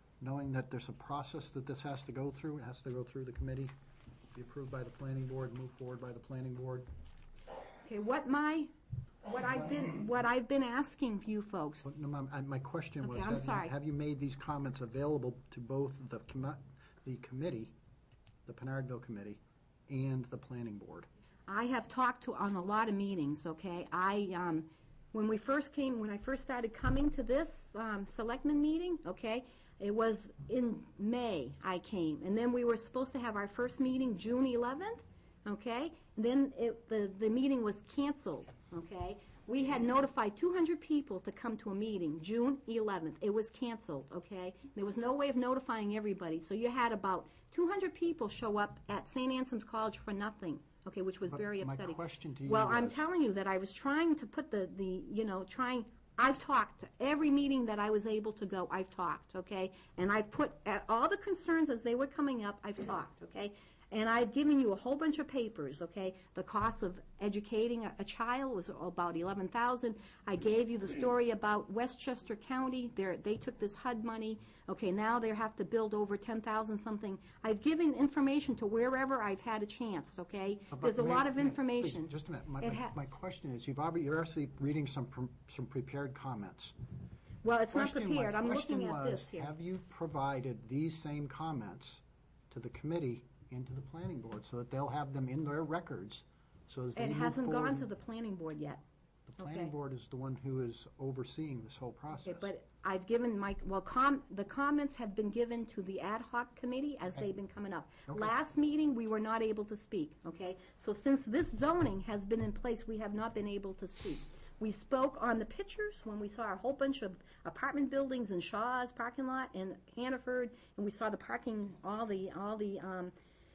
knowing that there's a process that this has to go through? It has to go through the committee, be approved by the planning board, move forward by the planning board? Okay, what my, what I've been, what I've been asking you folks, But no, my, I- my question was, Okay, I'm have you- sorry. have you made these comments available to both the commi- the committee, the Pinardville committee, and the planning board? I have talked to on a lot of meetings, okay? I, um, when we first came, when I first started coming to this, um, selectmen meeting, okay? It was in May I came, and then we were supposed to have our first meeting June eleventh, okay? Then it, the, the meeting was canceled, okay? We had notified two hundred people to come to a meeting, June eleventh. It was canceled, okay? There was no way of notifying everybody, so you had about two hundred people show up at St. Anselm's College for nothing, okay, which was But very my upsetting. question to you Well, I'm was- telling you that I was trying to put the, the, you know, trying, I've talked, every meeting that I was able to go, I've talked, okay? And I put, at all the concerns as they were coming up, I've talked, okay? And I've given you a whole bunch of papers, okay? The cost of educating a, a child was about eleven thousand. I gave you the story about Westchester County, they they took this HUD money, okay, now they have to build over ten thousand something. I've given information to wherever I've had a chance, okay? But There's a may- lot of may- please, information. Just a minute. My, It my- ha- my question is, you've already, you're actually reading some, pre- some prepared comments. Well, it's not Question- my prepared, I'm question looking at was, this here. Have you provided these same comments to the committee and to the planning board so that they'll have them in their records? So as they It move hasn't gone forward, to the planning board yet. The planning okay. board is the one who is overseeing this whole process. Okay, eh, but I've given my, well, com, the comments have been given to the ad hoc committee as they've been coming up. Last meeting, we were not able to speak, okay? So since this zoning has been in place, we have not been able to speak. We spoke on the pictures when we saw a whole bunch of apartment buildings in Shaw's parking lot in Hannaford, and we saw the parking, all the, all the, um,